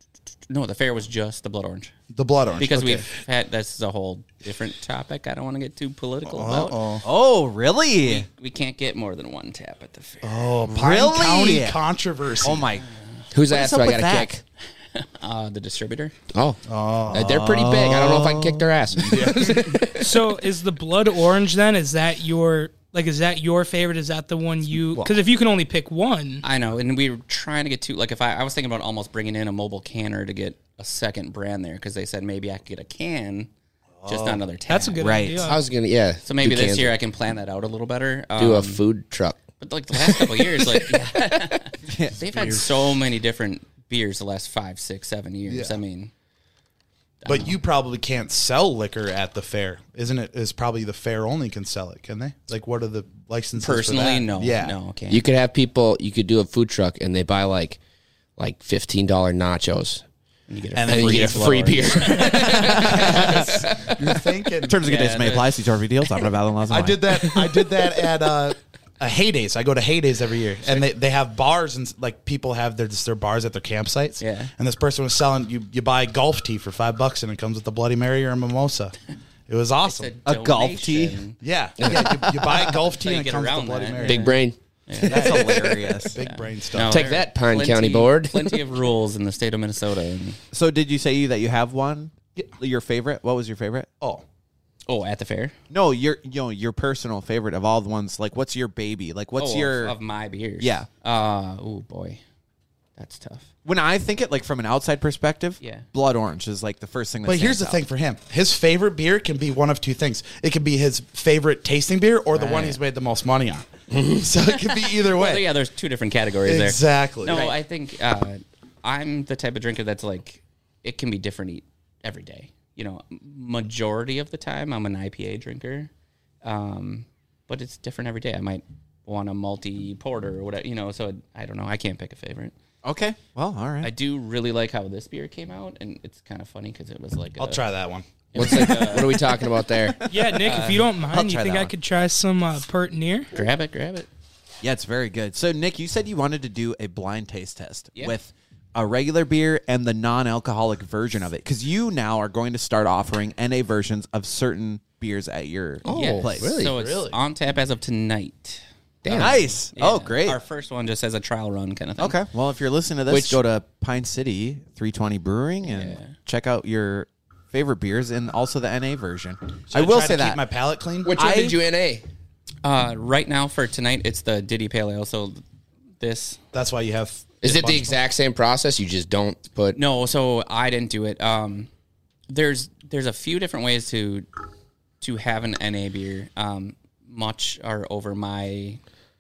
No, the fair was just the blood orange the blood orange because Okay. we've had. This is a whole different topic. I don't want to get too political about. it, oh really? We can't get more than one tap at the fair. oh Pine Really? County controversy. Oh my! whose ass up do I with got to that? kick? Uh, the distributor. Oh, they're pretty big. I don't know if I can kick their ass. So is the blood orange then? Is that your like? Is that your favorite? Is that the one you? Because if you can only pick one, I know, and we were trying to get two. Like, if I, I was thinking about almost bringing in a mobile canner to get a second brand there because they said maybe I could get a can, Oh. just not another tap. that's a good Right. idea. I was gonna, yeah. So maybe do this cans. year I can plan that out a little better. Um, do a food truck. but like the last couple years, like they've had so many different beers the last five, six, seven years. I mean, But you probably can't sell liquor at the fair, isn't it? Is probably the fair only can sell it, can they? Like, what are the licenses? for personally, that? no, yeah, no, okay. You could have people. You could do a food truck, and they buy like, like fifteen dollar nachos, and and then you get a free beer. you're thinking. Terms and conditions may the- apply. See Torvey deals. I'm about laws. I did that. I did that at uh, a Heydays. I go to Heydays every year, and they, they have bars and like people have their just their bars at their campsites. Yeah. And this person was selling you you buy golf tee for five bucks, and it comes with a Bloody Mary or a mimosa. It was awesome. A golf tee. donation. yeah, yeah. You, you buy a golf tee you and it get comes with a around Bloody that. Mary. Big brain. That's hilarious. big brain stuff. No, Take there are that, Pine plenty- County Board. plenty of rules in the state of Minnesota. And, So did you say that you have one? Your favorite? What was your favorite? Oh. oh, at the fair. No, your you know, your personal favorite of all the ones. Like, what's your baby? Like, what's oh, your? of, of my beers? Yeah. Uh, oh boy, that's tough. when I think it, like from an outside perspective, Yeah. blood orange is like the first thing. That But here's stands the out. thing for him: his favorite beer can be one of two things. It can be his favorite tasting beer or the one he's made the most money on. so it could be either So way. yeah, there's two different categories there. exactly. No, I think uh, I'm the type of drinker that's like it can be different eat every day. You know, majority of the time I'm an IPA drinker, um, but it's different every day. I might want a multi porter or whatever. You know, so I don't know. I can't pick a favorite. Okay. Well, all right. I do really like how this beer came out, and it's kind of funny because it was like I'll try that one. What's like, what are we talking about there? yeah, Nick, if you don't mind, you try think that I one. could try some uh, pert near? Grab it, grab it. Yeah, it's very good. So, Nick, you said you wanted to do a blind taste test Yeah. with a regular beer and the non-alcoholic version of it, because you now are going to start offering NA versions of certain beers at your Oh, place. really? So it's on tap as of tonight. Nice. Oh, great. Our first one just as a trial run kind of thing. Okay. Well, if you're listening to this, Which- go to Pine City 320 Brewing and check out your favorite beers and also the NA version. I will Try to say keep that. my palate clean. Which one I- did you na? Uh, right now for tonight, it's the Diddy Pale Ale. So this That's why you have. Is it the bunch- exact same process? You just don't put. no. So I didn't do it. Um, there's there's a few different ways to to have an NA beer. Um, much are over my